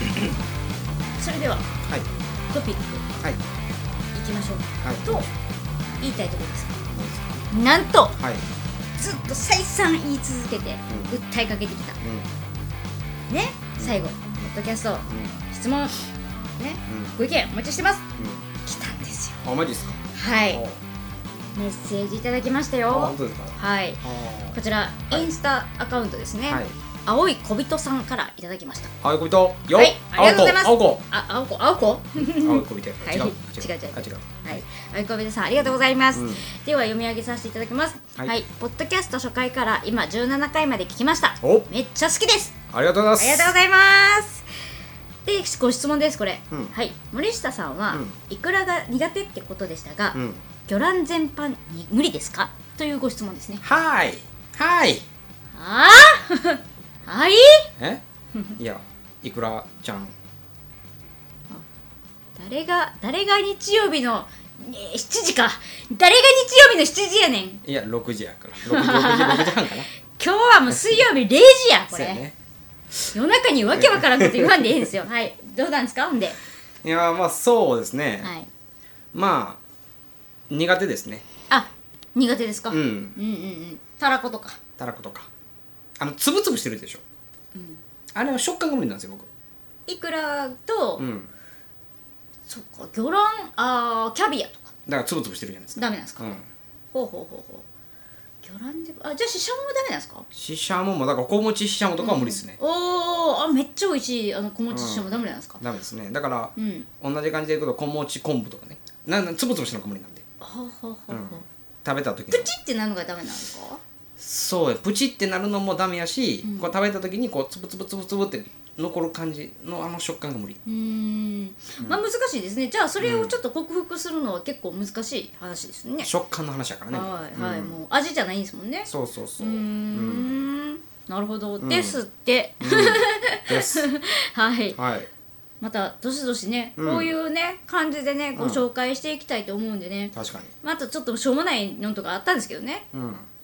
それではいトピックはいいきましょう、はいと言いたいところですなんとはいずっと再三言い続けてう訴えかけてきたうんね最後ポッドキャスうトん質問ねご意見お待ちしてますうん来たんですようんあマジですかはいおメッセージいただきましたあよ本当ですかはいあこちら、はいインスタアカウントですね、はい青い小人さんからいただきました青い小人よはいありがとうございます青子あ青子青子は 青い小人はい違う違う違あ違ううい青い小人さんありがとうございます、うんでは読み上げさせていただきますははいい、ポッドキャスト初回から今17回まで聞きましたおめっちゃ好きですありがとうございまあすりがとうございますでご質問ですこれ、うんはい森下さんは、うんいくらが苦手ってことでしたが、うん魚卵全般に無理ですかというご質問ですねはいはいああ はいえいやいくらちゃん誰が誰が日曜日の、ねえ7時か誰が日曜日の7時やねんいや6時やから6時 ,6 時 半かな今日はもう水曜日0時やこそうれ、やね夜中にわけわからんこと言わんでええんですよはいどうなんですかほんでいやまあそうですね、はいまあ苦手ですねあ苦手ですか、ううんんうんうんたらことかたらことかあのつぶつぶしてるでしょ、んあれは食感が無理なんですよいくらと、僕うんそっか魚卵あーキャビアとかだからつぶつぶしてるじゃないですかダメなんですか、うんほうほうほうほう魚卵であじゃあシシャモもダメなんですかししゃももだから小餅ししゃもとかは無理ですね、おーあめっちゃ美味しいあの小餅シシャモダメなんですかダメですねだから、うん同じ感じでいくと小餅昆布とかねなんなんつぶつぶしてるのが無理なんで、ははははうはん、食べた時にプチってなるのがダメなんですかそうやプチってなるのもダメやし、こう食べた時にこうつぶつぶつぶつぶって残る感じのあの食感が無理うーんまあ難しいですねじゃあそれをちょっと克服するのは結構難しい話ですね、食感の話やからねはいはい、うんもう味じゃないんですもんねそうそうそううーんなるほど、ですって、です はいはいまたどしどしね、うんこういうね感じでねご紹介していきたいと思うんでね、確かにまたちょっとしょうもないのとかあったんですけどねうん